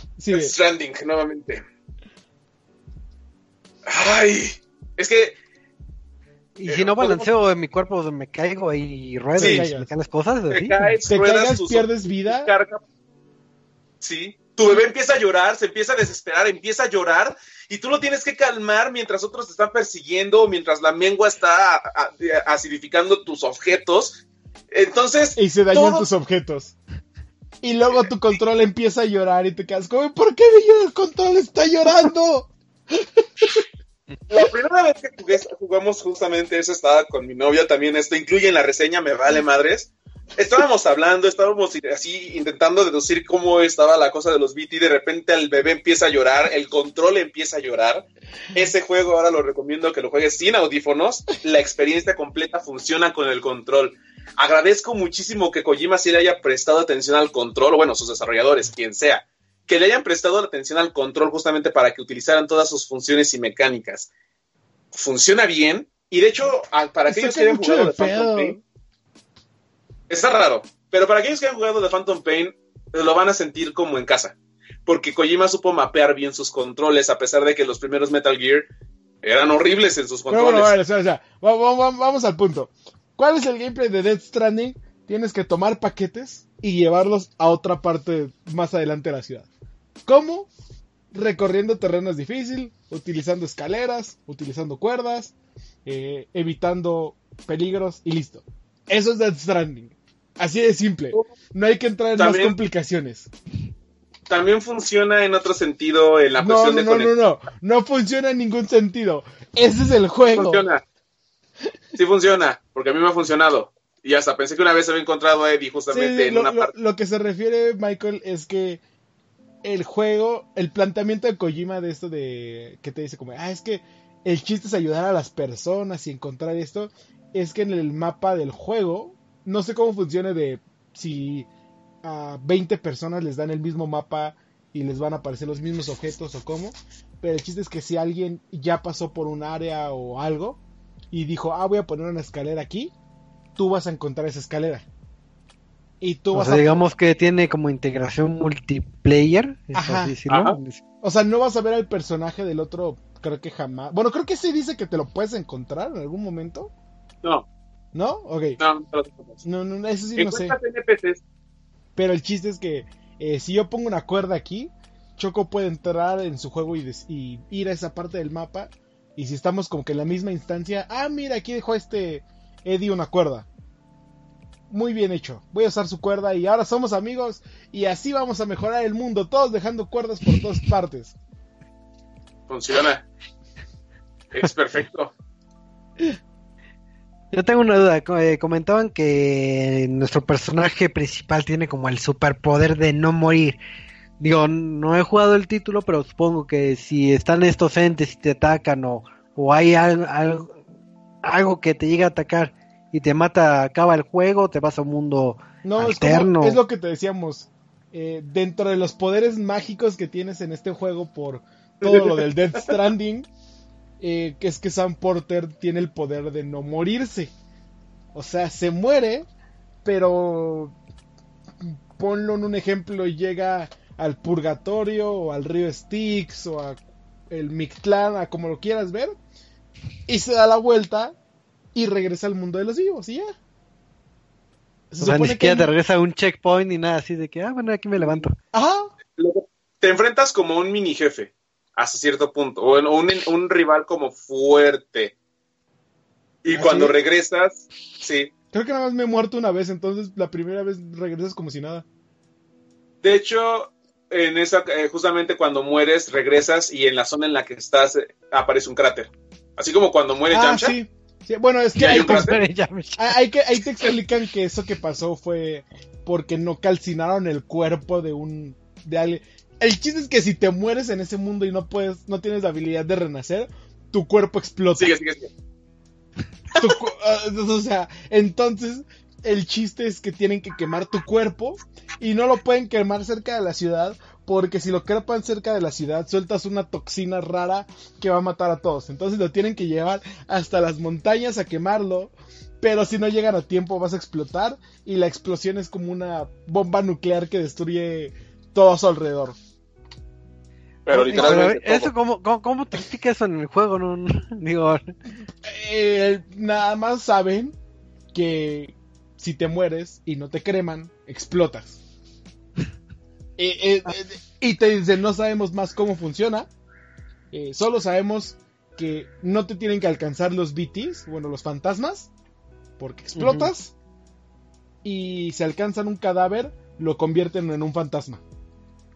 Sí, Death Stranding, nuevamente. Ay, es que Y Eh, si no balanceo en mi cuerpo, me caigo y ruedo Sí. y me caen las cosas. te caes, te ruedas, caigas, tus pierdes vida. carga. Sí. Tu bebé empieza a llorar, se empieza a desesperar, empieza a llorar y tú lo tienes que calmar mientras otros te están persiguiendo, mientras la mengua está acidificando tus objetos. Entonces, Y se dañan todo- tus objetos. Y luego tu control empieza a llorar y te quedas como, ¿por qué mi control está llorando? La primera vez que jugamos justamente eso estaba con mi novia también. Esto incluye en la reseña, me vale madres. Estábamos hablando, estábamos así intentando deducir cómo estaba la cosa de los BT. De repente el bebé empieza a llorar, el control empieza a llorar. Ese juego ahora lo recomiendo que lo juegues sin audífonos. La experiencia completa funciona con el control. Agradezco muchísimo que Kojima sí le haya prestado atención al control, o bueno, sus desarrolladores, quien sea, que le hayan prestado atención al control justamente para que utilizaran todas sus funciones y mecánicas. Funciona bien, y de hecho, para Está aquellos que hayan jugado de Phantom. Pain, está raro, pero para aquellos que hayan jugado de Phantom Pain, lo van a sentir como en casa, porque Kojima supo mapear bien sus controles, a pesar de que los primeros Metal Gear eran horribles en sus Pero controles. bueno, vale, o sea, vamos al punto. ¿Cuál es el gameplay de Death Stranding? Tienes que tomar paquetes y llevarlos a otra parte más adelante de la ciudad. ¿Cómo? Recorriendo terrenos difíciles, utilizando escaleras, utilizando cuerdas, eh, evitando peligros y listo. Eso es Death Stranding. Así de simple. No hay que entrar en También- más complicaciones. También funciona en otro sentido en la No, cuestión no, de no, no, conexión. no. No funciona en ningún sentido. Ese es el juego. Funciona. Sí funciona, porque a mí me ha funcionado. Y hasta pensé que una vez había encontrado a Eddie justamente Sí, en lo, una lo- parte. lo que se refiere Michael es que el juego, el planteamiento de Kojima de esto de que te dice como, ah, es que el chiste es ayudar a las personas y encontrar esto, es que en el mapa del juego, no sé cómo funcione de si a 20 personas les dan el mismo mapa y les van a aparecer los mismos objetos o cómo, pero el chiste es que si alguien ya pasó por un área o algo y dijo, ah, voy a poner una escalera aquí, tú vas a encontrar esa escalera. Y tú O vas sea, a digamos que tiene como integración multiplayer. es Ajá, así ajá. O sea, no vas a ver al personaje del otro, creo que jamás. Bueno, creo que sí dice que te lo puedes encontrar en algún momento. No, ¿No? Ok. no, no tomas. No, no, eso sí no sé. NPCs. Pero el chiste es que eh, si yo pongo una cuerda aquí, Choco puede entrar en su juego y, des- y ir a esa parte del mapa. Y si estamos como que en la misma instancia, ah, mira, aquí dejó este Eddie una cuerda. Muy bien hecho. Voy a usar su cuerda y ahora somos amigos y así vamos a mejorar el mundo, todos dejando cuerdas por todas partes. Funciona. Es perfecto. Yo tengo una duda. eh, comentaban que nuestro personaje principal tiene como el superpoder de no morir. Digo, no he jugado el título, pero supongo que si están estos entes y te atacan o, o hay al- al- algo que te llega a atacar y te mata, acaba el juego, te vas a un mundo No, es, alterno. como- es lo que te decíamos. Eh, dentro de los poderes mágicos que tienes en este juego por todo lo del Death Stranding, eh, que es que Sam Porter tiene el poder de no morirse. O sea, se muere, pero ponlo en un ejemplo y llega al purgatorio o al río Styx o a el Mictlán, a como lo quieras ver, y se da la vuelta y regresa al mundo de los vivos y ya. Se O sea, ni supone que siquiera hay- te regresa a un checkpoint ni nada así de que, ah, bueno, aquí me levanto. Ajá, Te enfrentas como un mini jefe, hasta cierto punto, o un, un rival como fuerte. Y ¿Ah, cuando sí? regresas, sí. creo que nada más me he muerto una vez, entonces la primera vez regresas como si nada. De hecho, en esa, eh, justamente cuando mueres, regresas y en la zona en la que estás eh, aparece un cráter. Así como cuando muere Ah, Yamcha, sí, Sí, bueno, es que ¿Y hay ahí, un cráter? te, ahí que ahí te explican que eso que pasó fue porque no calcinaron el cuerpo de un de alguien. El chiste es que si te mueres en ese mundo y no puedes, no tienes la habilidad de renacer, tu cuerpo explota. Sigue, sigue, sigue. Tu ah, o sea, entonces el chiste es que tienen que quemar tu cuerpo y no lo pueden quemar cerca de la ciudad porque si lo queman cerca de la ciudad sueltas una toxina rara que va a matar a todos. Entonces lo tienen que llevar hasta las montañas a quemarlo. Pero si no llegan a tiempo vas a explotar y la explosión es como una bomba nuclear que destruye todo a su alrededor. Pero literalmente. ¿Eso cómo, cómo, cómo te explica eso en el juego? No, no, digo, Eh, nada más saben que si te mueres y no te creman, explotas. Eh, eh, eh, y te dicen, no sabemos más cómo funciona. eh, solo sabemos que no te tienen que alcanzar los BTs, bueno, los fantasmas, porque explotas. Y si alcanzan un cadáver, lo convierten en un fantasma.